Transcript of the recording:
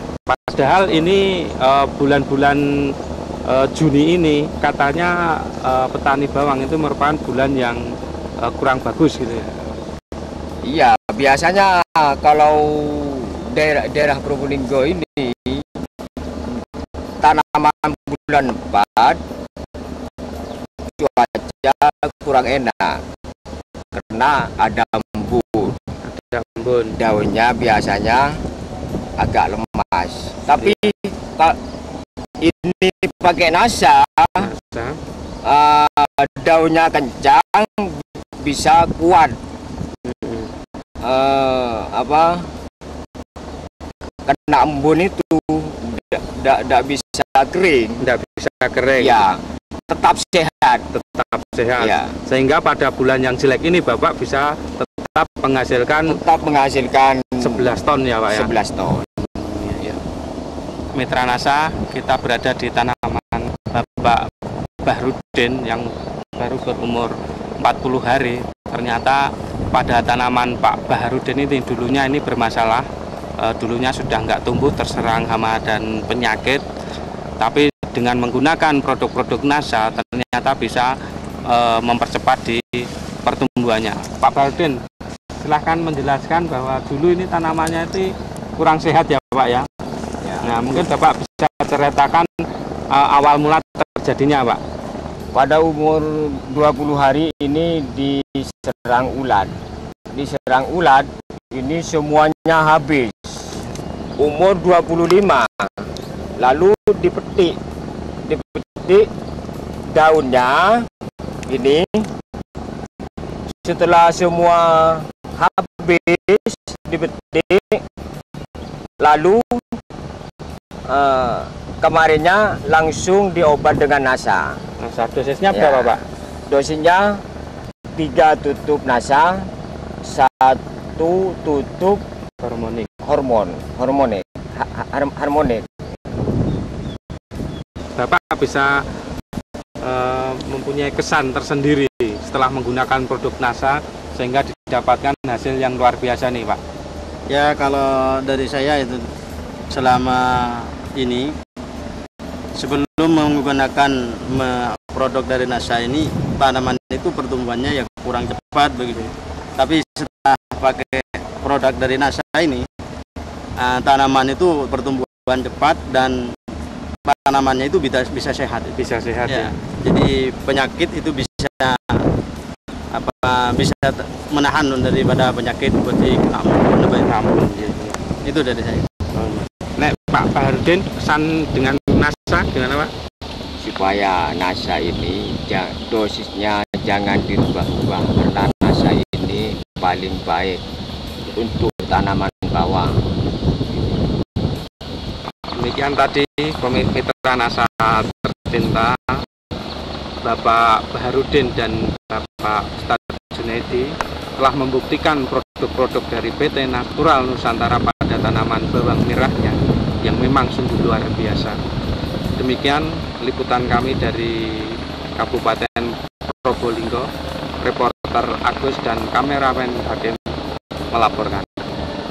Padahal ini eh, bulan-bulan eh, Juni ini katanya eh, petani bawang itu merupakan bulan yang eh, kurang bagus gitu ya. Iya, biasanya kalau daerah daerah Probolinggo ini tanaman bulan 4 cuaca kurang enak karena ada embun. Ada embun. Daunnya biasanya agak lemas. Tapi kalau ini pakai NASA Masa, eh, daunnya kencang bisa kuat. Eh, apa? Kena embun itu tidak bisa kering. Tidak bisa kering, ya tetap sehat. Tetap sehat. ya Sehingga pada bulan yang jelek ini Bapak bisa tetap menghasilkan tetap menghasilkan 11 ton ya Pak ya. 11 ton Mitra NASA, kita berada di tanaman Bapak Bahrudin yang baru berumur 40 hari. Ternyata pada tanaman Pak Bahrudin ini dulunya ini bermasalah. Eh, dulunya sudah nggak tumbuh terserang hama dan penyakit. Tapi dengan menggunakan produk-produk NASA ternyata bisa eh, mempercepat di pertumbuhannya. Pak Bahrudin, silahkan menjelaskan bahwa dulu ini tanamannya itu kurang sehat ya Pak ya. Nah, mungkin Bapak bisa ceritakan uh, awal mula terjadinya, Pak. pada umur 20 hari ini diserang ulat. Diserang ulat ini semuanya habis. Umur 25 lalu dipetik. Dipetik daunnya ini. Setelah semua habis dipetik. Lalu eh, kemarinnya langsung diobat dengan NASA Nah, dosisnya Ya. berapa, Pak? dosisnya tiga tutup NASA satu tutup Hormonik. hormon hormonik ha- har- harmonik Bapak bisa uh, mempunyai kesan tersendiri setelah menggunakan produk NASA sehingga didapatkan hasil yang luar biasa nih, Pak. Ya kalau dari saya itu selama ini sebelum menggunakan me- produk dari NASA ini tanaman itu pertumbuhannya ya kurang cepat begitu. Tapi setelah pakai produk dari NASA ini ah, tanaman itu pertumbuhan cepat dan tanamannya itu bisa bisa sehat. Bisa sehat ya. Ya, jadi penyakit itu bisa apa bisa menahan daripada penyakit seperti ampun apa itu. Ampun. ya. itu dari saya. Pak Baharudin kesan dengan NASA gimana, Pak? supaya NASA ini dosisnya jangan dirubah-ubah karena NASA ini paling baik untuk tanaman bawang Demikian tadi Mitra Nasa tercinta Bapak Baharudin dan Bapak Ustadz Junaidi telah membuktikan produk-produk dari PT Natural Nusantara pada tanaman bawang merahnya yang memang sungguh luar biasa. Demikian liputan kami dari Kabupaten Probolinggo, reporter Agus dan kameramen Hakim melaporkan.